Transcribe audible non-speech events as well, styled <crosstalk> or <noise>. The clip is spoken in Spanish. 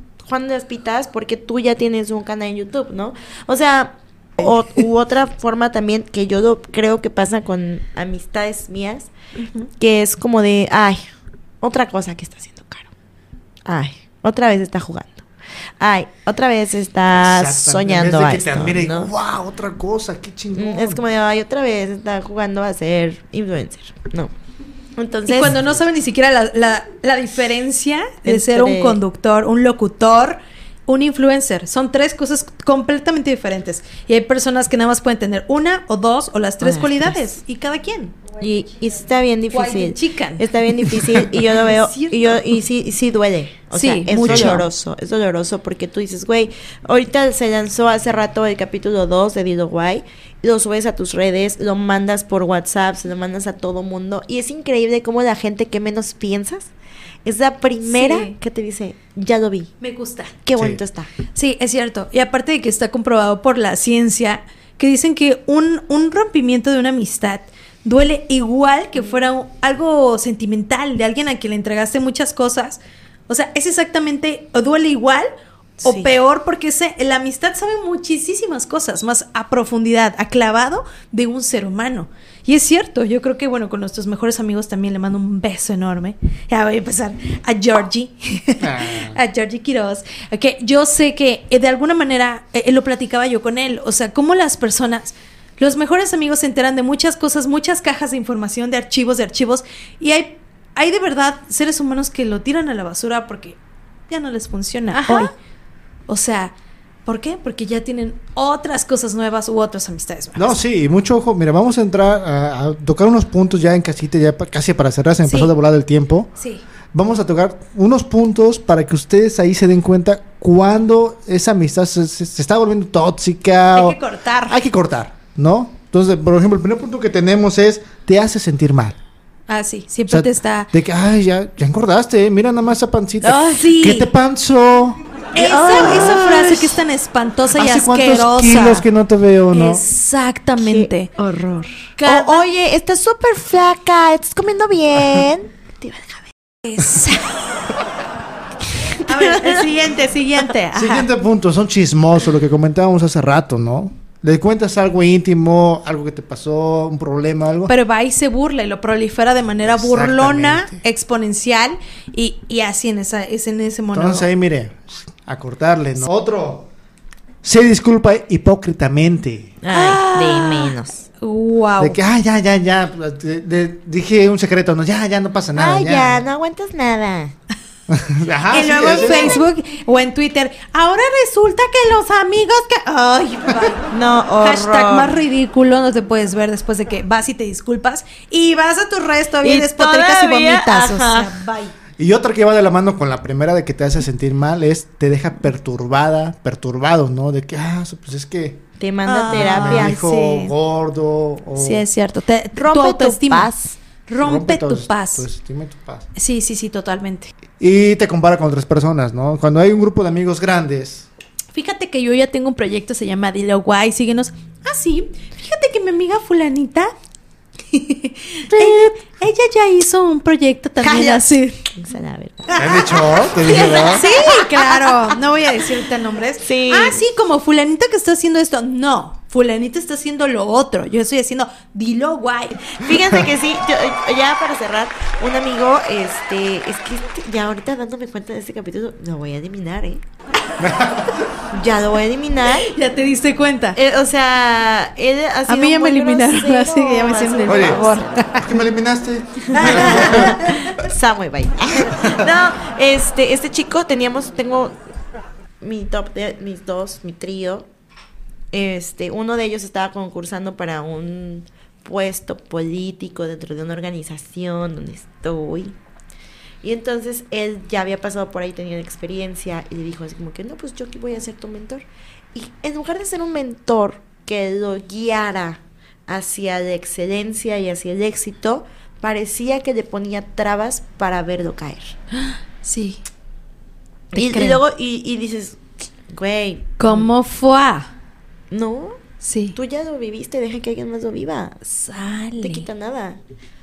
Juan de las Pitas, porque tú ya tienes un canal en YouTube, ¿no? O sea, o- u <laughs> otra forma también que yo lo creo que pasa con amistades mías, que es como de, ay, otra cosa que está haciendo caro. Ay, otra vez está jugando. Ay, otra vez está soñando En a vez de que te esto, admire y, ¿no? wow, otra cosa, qué chingón. Es como de, ay, otra vez está jugando a ser influencer. No. Entonces, Y cuando no saben ni siquiera la, la- la diferencia de ser un conductor, un locutor, un influencer. Son tres cosas completamente diferentes. Y hay personas que nada más pueden tener una o dos o las tres las cualidades. Y cada quien. Y, y está bien difícil. chicken. Está bien difícil y yo lo <laughs> veo y yo y sí y sí duele. O Sí, sea, es mucho. doloroso, es doloroso porque tú dices, güey, ahorita se lanzó hace rato el capítulo 2 de Dido Guay, lo subes a tus redes, lo mandas por WhatsApp, se lo mandas a todo mundo y es increíble cómo la gente que menos piensas es la primera Sí. que te dice, "Ya lo vi. Me gusta. Qué Sí. bonito está." Sí, es cierto. Y aparte de que está comprobado por la ciencia, que dicen que un, un rompimiento de una amistad duele igual que fuera un- algo sentimental de alguien a quien le entregaste muchas cosas. O sea, es exactamente, o duele igual o Sí. peor porque ese, la amistad sabe muchísimas cosas, más a profundidad, a clavado de un ser humano. Y es cierto, yo creo que, bueno, con nuestros mejores amigos también le mando un beso enorme. Ya voy a empezar a Georgie, Ah. <laughs> a Georgie Quiroz, que yo sé que eh, de alguna manera, eh, eh, lo platicaba yo con él, o sea, cómo las personas Los mejores amigos se enteran de muchas cosas, muchas cajas de información, de archivos, de archivos. Y hay, hay de verdad seres humanos que lo tiran a la basura porque ya no les funciona Ajá. hoy. O sea, ¿por qué? Porque ya tienen otras cosas nuevas u otras amistades nuevas. No, sí, mucho ojo. Mira, vamos a entrar a, a tocar unos puntos ya en casita, ya casi para cerrar, se me Sí. de volar el tiempo. Sí. Vamos a tocar unos puntos para que ustedes ahí se den cuenta cuando esa amistad se, se- se está volviendo tóxica. Hay o- que cortar. Hay que cortar, ¿no? Entonces, por ejemplo, el primer punto que tenemos es, te hace sentir mal. Ah, sí, O siempre sea, te está... De que, ay, ya, ya engordaste, mira nada más esa pancita. Ah, sí. ¿Qué te panzó? Esa, esa frase que es tan espantosa y ¿Hace cuántos asquerosa. kilos que no te veo, no? Exactamente. horror. Cada- O, oye, estás súper flaca, estás comiendo bien. Te iba a dejar ver. <laughs> A ver, el siguiente, siguiente. Ajá. Siguiente punto, son chismosos, lo que comentábamos hace rato, ¿no? Le cuentas algo íntimo, algo que te pasó, un problema, algo. Pero va y se burla y lo prolifera de manera burlona, exponencial y, y así en esa es en ese monólogo. Entonces ahí, mire, a cortarle, ¿no? Otro. Se disculpa hipócritamente. Ay, de menos. Wow. De que, ah, ya, ya, ya. de- de- dije un secreto, no, ya, ya, no pasa nada. Ay, ya, no aguantas nada. <laughs> Ajá, y sí, luego en Facebook o en Twitter, ahora resulta que los amigos que... Ay. <laughs> No, horror. Hashtag más ridículo no te puedes ver después de que vas y te disculpas y vas a tus redes todavía Y despotricas y todavía, vomitas. O ajá. sea, bye. Y otra que va de la mano con la primera de que te hace sentir mal es te deja perturbada, perturbado, ¿no? De que, ah, pues es que Te manda Ah, terapia. dijo sí. gordo. O Sí, es cierto. Te, Rompe tu tu autoestima. paz. Rompe, tu, tu- paz. tu estima y tu paz. Sí, sí, sí, totalmente. Y te compara con otras personas, ¿no? Cuando hay un grupo de amigos grandes, Fíjate que yo ya tengo un proyecto, se llama Dilo Guay, síguenos. Ah, sí. Fíjate que mi amiga fulanita, <laughs> ella, ella ya hizo un proyecto también Cállate. así. Esa la verdad. ¿te han dicho? <laughs> Sí, claro. No voy a decirte nombres. Sí. Ah, sí, como fulanita que está haciendo esto. No, fulanita está haciendo lo otro. Yo estoy haciendo Dilo Guay. Fíjense que sí, yo- ya para cerrar, un amigo, este, es que ya ahorita dándome cuenta de este capítulo, lo voy a eliminar, ¿eh? Ya lo voy a eliminar. <laughs> Ya te diste cuenta. Eh, o sea, él ha sido A mí ya me eliminaron, grosero, así que ya me sido el favor. ¿por qué me eliminaste? <laughs> Samuel, bye. <laughs> no, este, este chico teníamos, tengo mi top de mis dos, mi trío. Este, uno de ellos estaba concursando para un puesto político dentro de una organización donde estoy. Y entonces él ya había pasado por ahí, tenía experiencia y le dijo así como que no, pues yo aquí voy a ser tu mentor. Y en lugar de ser un mentor que lo guiara hacia la excelencia y hacia el éxito, parecía que le ponía trabas para verlo caer. <gasps> Sí. Y, luego, y, y dices, güey, ¿Cómo fue? no, Sí. tú ya lo viviste, deja que alguien más lo viva. Sale. te quita nada.